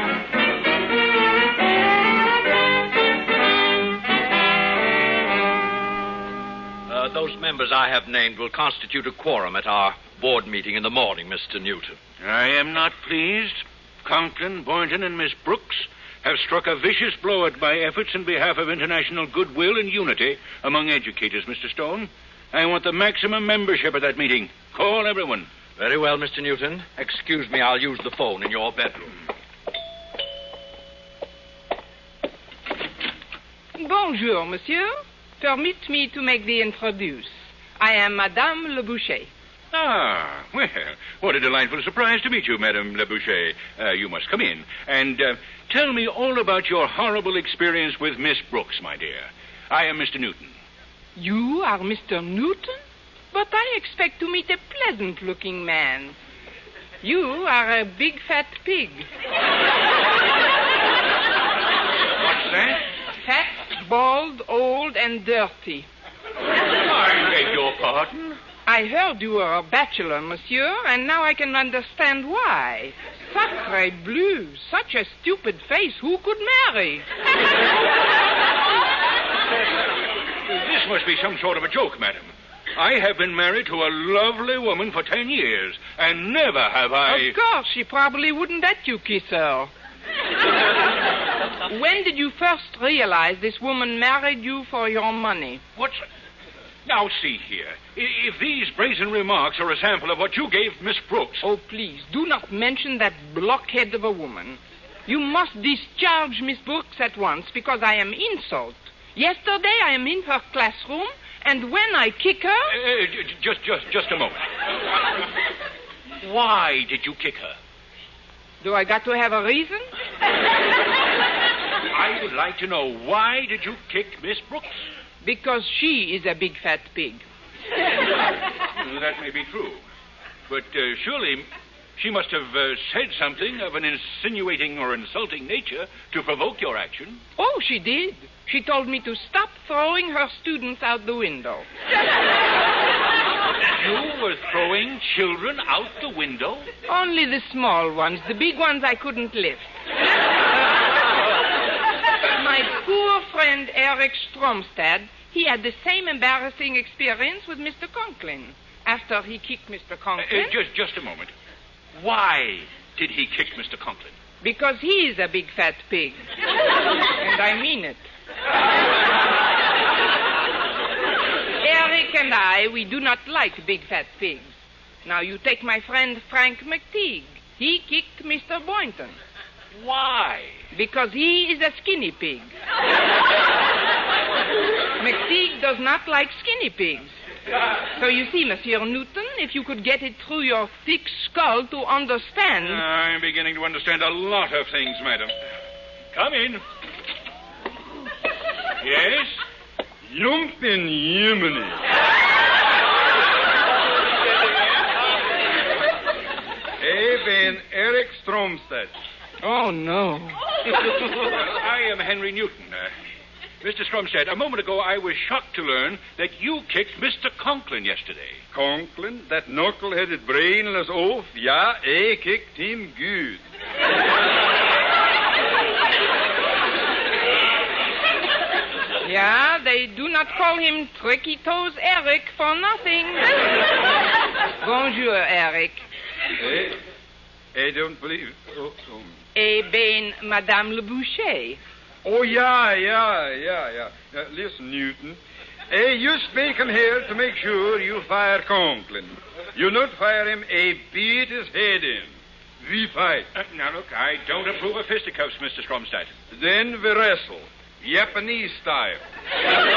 Uh, those members I have named will constitute a quorum at our board meeting in the morning, Mr. Newton. I am not pleased. Conklin, Boynton, and Miss Brooks have struck a vicious blow at my efforts in behalf of international goodwill and unity among educators, Mr. Stone. I want the maximum membership at that meeting. Call everyone. Very well, Mr. Newton. Excuse me, I'll use the phone in your bedroom. Bonjour, monsieur. Permit me to make the introduce. I am Madame Le Boucher. Ah, well, what a delightful surprise to meet you, Madame Le Boucher. Uh, you must come in. And uh, tell me all about your horrible experience with Miss Brooks, my dear. I am Mr. Newton. You are Mr. Newton? But I expect to meet a pleasant looking man. You are a big fat pig. What's that? Fat, bald, old, and dirty. I beg your pardon? I heard you were a bachelor, monsieur, and now I can understand why. Sacre bleu, such a stupid face, who could marry? This must be some sort of a joke, madam. I have been married to a lovely woman for ten years, and never have I. Of course, she probably wouldn't let you kiss her. when did you first realize this woman married you for your money? What's. Now, see here. I- If these brazen remarks are a sample of what you gave Miss Brooks. Oh, please, do not mention that blockhead of a woman. You must discharge Miss Brooks at once because I am insult. Yesterday I am in her classroom, and when I kick her. Uh, j- j- just, just, just a moment. Why did you kick her? Do I got to have a reason? I would like to know why did you kick Miss Brooks? Because she is a big fat pig. Well, that may be true, but uh, surely she must have uh, said something of an insinuating or insulting nature to provoke your action. Oh, she did. She told me to stop throwing her students out the window. You were throwing children out the window? Only the small ones. The big ones I couldn't lift. My poor friend Eric Stromstad, he had the same embarrassing experience with Mr. Conklin. After he kicked Mr. Uh, Conklin, uh, just, just a moment. Why did he kick Mr. Conklin? because he is a big fat pig. and I mean it. Eric and I, we do not like big fat pigs. Now, you take my friend Frank McTeague. He kicked Mr. Boynton. Why? Because he is a skinny pig. McTeague does not like skinny pigs. So you see, Monsieur Newton, if you could get it through your thick skull to understand. I'm beginning to understand a lot of things, madam. Come in. Yes? Lumpen Jemini. Ik ben Eric Stromstad. Oh, no. I am Henry Newton. Uh, Mr. Stromstad, a moment ago I was shocked to learn that you kicked Mr. Conklin yesterday. Conklin, that knuckle-headed brainless oaf, ja, I kicked him good. Yeah, they do not call him Tricky Toes Eric for nothing. Bonjour, Eric. I, I don't believe... Oh, oh. Eh ben, Madame Le Boucher. oh ja, ja, ja, ja. Uh, listen, Newton. I you make him here to make sure you fire Conklin. You not fire him, I beat his head in. We fight. Uh, now, look, I don't approve of fisticuffs, Mr. Stromstad. Then we wrestle. Japanese style.